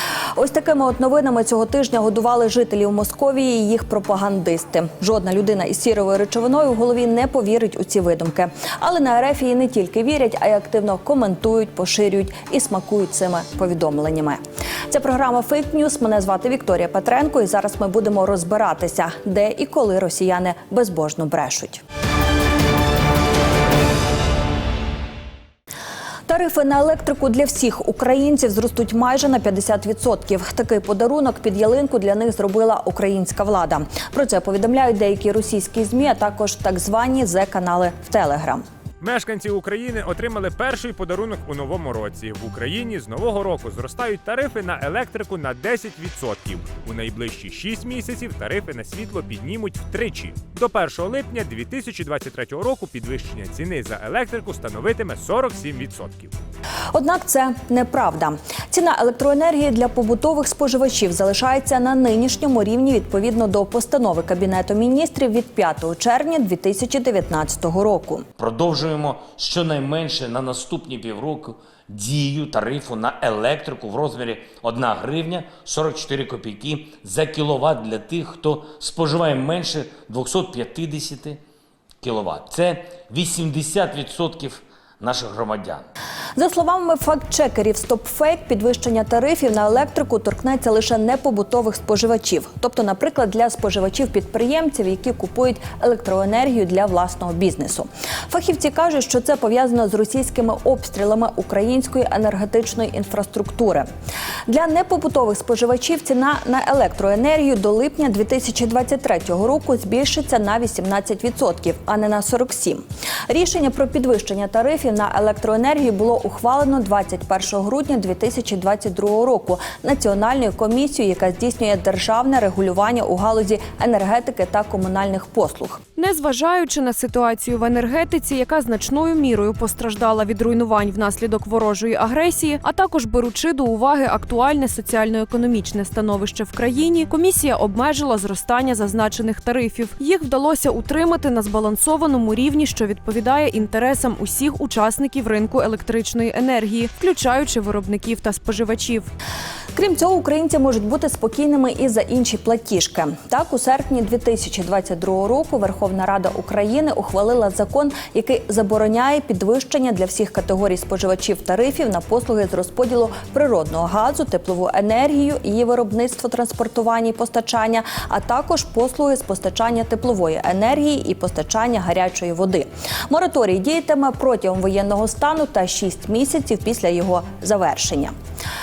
Ось такими от новинами цього тижня годували жителів Московії і їх пропагандисти. Жодна людина із сіровою речовиною в голові не повірить у ці видумки. Але на РФ її не тільки вірять, а й активно коментують, поширюють і смакують цими повідомленнями. Це програма Фейк Ньюс. Мене звати Вікторія Петренко, і зараз ми будемо розбиратися, де і коли росіяни безбожно брешуть. Тарифи на електрику для всіх українців зростуть майже на 50%. Такий подарунок під ялинку для них зробила українська влада. Про це повідомляють деякі російські змі, а також так звані зе-канали в Телеграм. Мешканці України отримали перший подарунок у новому році. В Україні з нового року зростають тарифи на електрику на 10%. У найближчі 6 місяців тарифи на світло піднімуть втричі. До 1 липня 2023 року підвищення ціни за електрику становитиме 47%. Однак це неправда. Ціна електроенергії для побутових споживачів залишається на нинішньому рівні відповідно до постанови Кабінету міністрів від 5 червня 2019 року. Продовжуємо щонайменше на наступні півроку дію тарифу на електрику в розмірі 1 гривня 44 копійки за кіловат для тих, хто споживає менше 250 кіловат. Це 80% наших громадян. За словами фактчекерів StopFake, підвищення тарифів на електрику торкнеться лише непобутових споживачів, тобто, наприклад, для споживачів-підприємців, які купують електроенергію для власного бізнесу. Фахівці кажуть, що це пов'язано з російськими обстрілами української енергетичної інфраструктури. Для непобутових споживачів ціна на електроенергію до липня 2023 року збільшиться на 18%, а не на 47%. Рішення про підвищення тарифів на електроенергію було ухвалено 21 грудня 2022 року Національною комісією, яка здійснює державне регулювання у галузі енергетики та комунальних послуг. Незважаючи на ситуацію в енергетиці, яка значною мірою постраждала від руйнувань внаслідок ворожої агресії, а також беручи до уваги актуальне соціально-економічне становище в країні, комісія обмежила зростання зазначених тарифів. Їх вдалося утримати на збалансованому рівні, що відповідає інтересам усіх учасників ринку електричної енергії, включаючи виробників та споживачів. Крім цього, українці можуть бути спокійними і за інші платіжки. Так, у серпні 2022 року Верховна Рада України ухвалила закон, який забороняє підвищення для всіх категорій споживачів тарифів на послуги з розподілу природного газу, теплову енергію, її виробництво, транспортування і постачання, а також послуги з постачання теплової енергії і постачання гарячої води. Мораторій діятиме протягом воєнного стану та 6 місяців після його завершення.